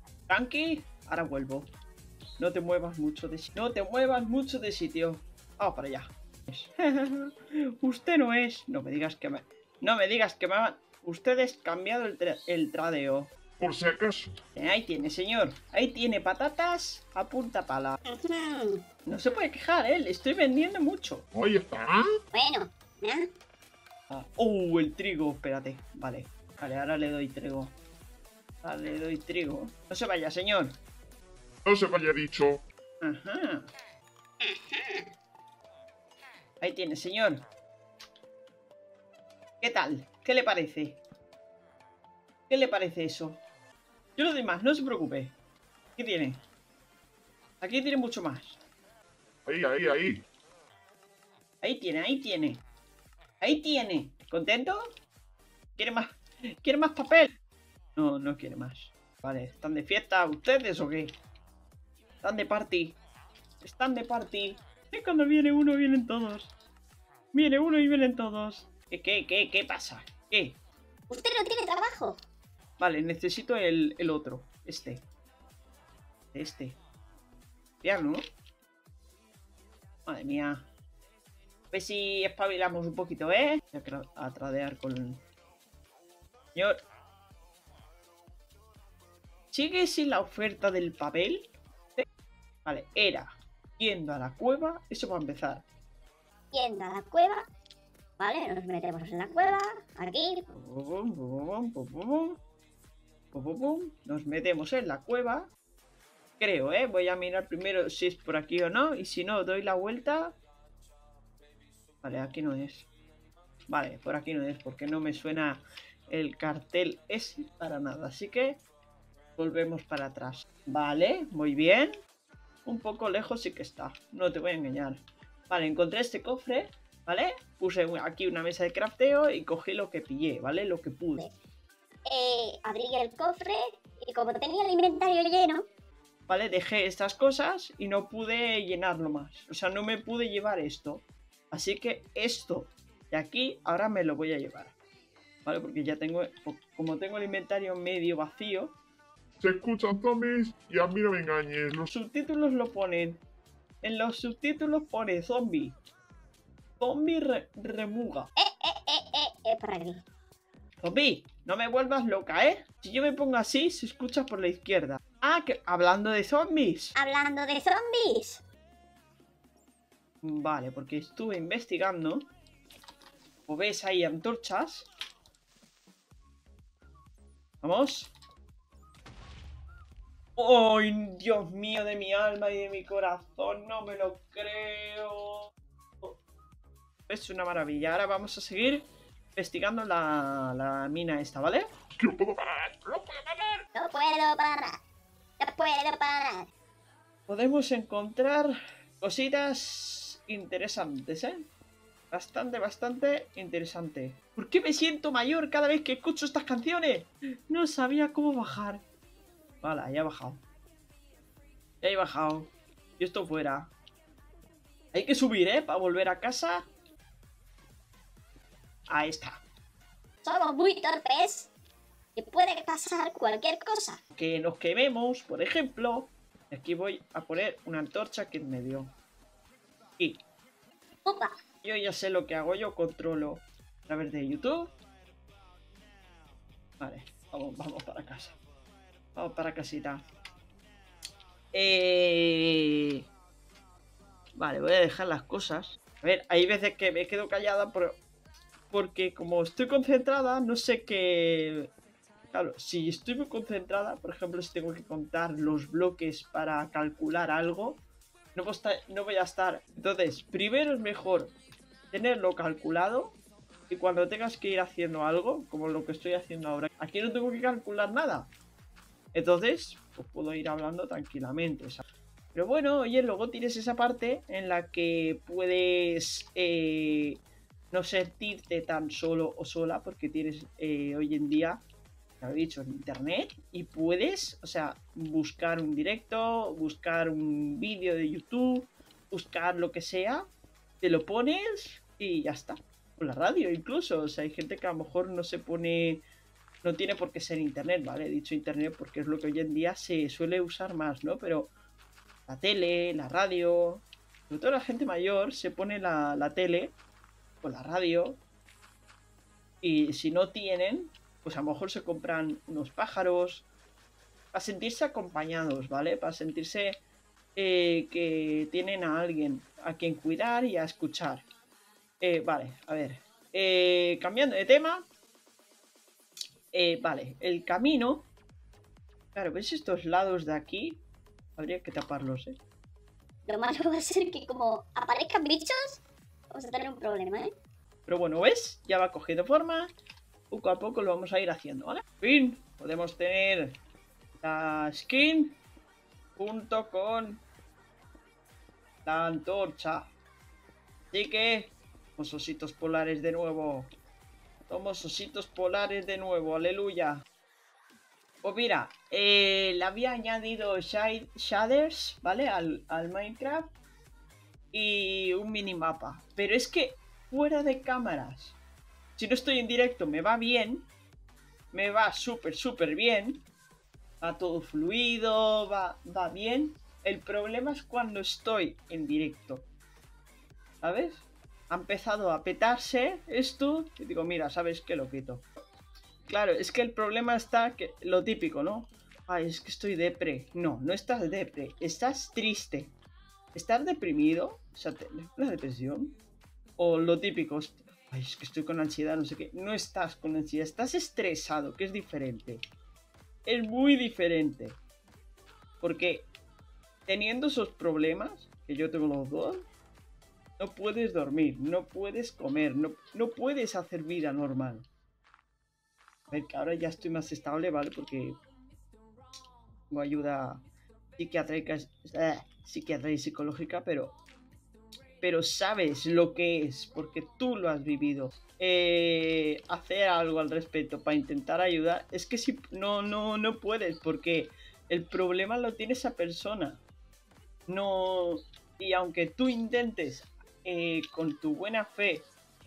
Tranqui, ahora vuelvo. No te muevas mucho de sitio. No te muevas mucho de sitio. Vamos para allá. Usted no es. No me digas que me. No me digas que me ha... Usted es cambiado el, tra- el tradeo. Por si acaso. Eh, Ahí tiene, señor. Ahí tiene patatas a punta pala. No se puede quejar, ¿eh? Le estoy vendiendo mucho. Ahí está. Bueno, ¿no? Ah, ¡Oh, el trigo! Espérate. Vale. Vale, ahora le doy trigo. Ahora le doy trigo. No se vaya, señor. No se vaya dicho. Ajá. Ahí tiene, señor. ¿Qué tal? ¿Qué le parece? ¿Qué le parece eso? Yo lo doy más, no se preocupe. ¿Qué tiene? Aquí tiene mucho más. Ahí, ahí, ahí. Ahí tiene, ahí tiene. Ahí tiene. ¿Contento? ¿Quiere más? ¿Quiere más papel? No, no quiere más. Vale, ¿están de fiesta ustedes o qué? ¿Están de party? ¿Están de party? Es cuando viene uno, vienen todos. Viene uno y vienen todos. ¿Qué, qué, qué, qué pasa? ¿Qué? Usted no tiene trabajo. Vale, necesito el, el otro. Este. Este. Ya, ¿no? Madre mía. A ver si espabilamos un poquito, ¿eh? Voy a, a tradear con... Señor. ¿Sigue sin la oferta del papel? Sí. Vale, era yendo a la cueva. Eso va a empezar. Yendo a la cueva. Vale, nos metemos en la cueva. Aquí. Pum, pum, pum, pum, pum, pum, pum, pum. Nos metemos en la cueva. Creo, ¿eh? Voy a mirar primero si es por aquí o no. Y si no, doy la vuelta. Vale, aquí no es. Vale, por aquí no es porque no me suena el cartel ese para nada. Así que volvemos para atrás. Vale, muy bien. Un poco lejos sí que está. No te voy a engañar. Vale, encontré este cofre. ¿Vale? Puse aquí una mesa de crafteo y cogí lo que pillé, ¿vale? Lo que pude. Eh, abrí el cofre. Y como tenía el inventario lleno. ¿Vale? Dejé estas cosas y no pude llenarlo más. O sea, no me pude llevar esto. Así que esto de aquí ahora me lo voy a llevar. ¿Vale? Porque ya tengo, como tengo el inventario medio vacío, Se escuchan zombies y a mí no me engañes. los Los subtítulos lo ponen. En los subtítulos pone zombie. Zombie re- remuga. Eh, eh, eh, eh, por aquí. Zombie, no me vuelvas loca, ¿eh? Si yo me pongo así, se escucha por la izquierda. Ah, que hablando de zombies. Hablando de zombies. Vale, porque estuve investigando. O ves ahí antorchas. Vamos. ¡Ay, Dios mío de mi alma y de mi corazón! No me lo creo. Es una maravilla. Ahora vamos a seguir investigando la, la mina esta, ¿vale? no puedo parar. No puedo parar. No puedo parar. No puedo parar. Podemos encontrar cositas interesantes, ¿eh? Bastante, bastante interesante. ¿Por qué me siento mayor cada vez que escucho estas canciones? No sabía cómo bajar. Vale, ya he bajado. Ya he bajado. Y esto fuera. Hay que subir, ¿eh? Para volver a casa. Ahí está. Somos muy torpes. Y puede pasar cualquier cosa. Que nos quememos, por ejemplo. Aquí voy a poner una antorcha que en medio. Y Upa. Yo ya sé lo que hago, yo controlo a través de YouTube. Vale, vamos, vamos para casa. Vamos para casita. Eh... Vale, voy a dejar las cosas. A ver, hay veces que me quedo callada por- porque como estoy concentrada, no sé qué... Claro, si estoy muy concentrada, por ejemplo, si tengo que contar los bloques para calcular algo, no, puedo estar- no voy a estar. Entonces, primero es mejor tenerlo calculado y cuando tengas que ir haciendo algo, como lo que estoy haciendo ahora, aquí no tengo que calcular nada. Entonces, pues puedo ir hablando tranquilamente. Pero bueno, oye, luego tienes esa parte en la que puedes eh, no sentirte tan solo o sola porque tienes eh, hoy en día, ya lo he dicho, en internet y puedes, o sea, buscar un directo, buscar un vídeo de YouTube, buscar lo que sea, te lo pones y ya está. O la radio incluso, o sea, hay gente que a lo mejor no se pone No tiene por qué ser internet, ¿vale? He dicho internet porque es lo que hoy en día se suele usar más, ¿no? Pero la tele, la radio, sobre todo la gente mayor se pone la, la tele o la radio y si no tienen, pues a lo mejor se compran unos pájaros para sentirse acompañados, ¿vale? Para sentirse eh, que tienen a alguien a quien cuidar y a escuchar. Eh, vale, a ver. Eh, cambiando de tema. Eh, vale, el camino. Claro, ¿ves estos lados de aquí? Habría que taparlos, ¿eh? Lo malo va a ser que como aparezcan bichos, vamos a tener un problema, ¿eh? Pero bueno, ¿ves? Ya va cogiendo forma. Poco a poco lo vamos a ir haciendo, ¿vale? Fin, podemos tener la skin junto con la antorcha. Así que, somos ositos polares de nuevo. Somos ositos polares de nuevo, aleluya. Pues mira, eh, le había añadido shade- shaders, ¿vale? Al, al Minecraft. Y un minimapa. Pero es que fuera de cámaras. Si no estoy en directo me va bien. Me va súper, súper bien. Va todo fluido, va, va bien. El problema es cuando estoy en directo. ¿Sabes? Ha empezado a petarse esto. Y digo, mira, ¿sabes qué? Lo quito. Claro, es que el problema está que lo típico, ¿no? Ay, es que estoy depre. No, no estás depre. Estás triste. ¿Estás deprimido? O sea, la depresión. O lo típico, ay, es que estoy con ansiedad, no sé qué. No estás con ansiedad, estás estresado, que es diferente. Es muy diferente. Porque teniendo esos problemas, que yo tengo los dos, no puedes dormir, no puedes comer, no, no puedes hacer vida normal. A ver, que ahora ya estoy más estable, ¿vale? Porque tengo ayuda psiquiátrica, eh, psiquiatra y psicológica, pero pero sabes lo que es, porque tú lo has vivido. Eh, hacer algo al respecto para intentar ayudar, es que si no, no, no puedes, porque el problema lo tiene esa persona. No, y aunque tú intentes eh, con tu buena fe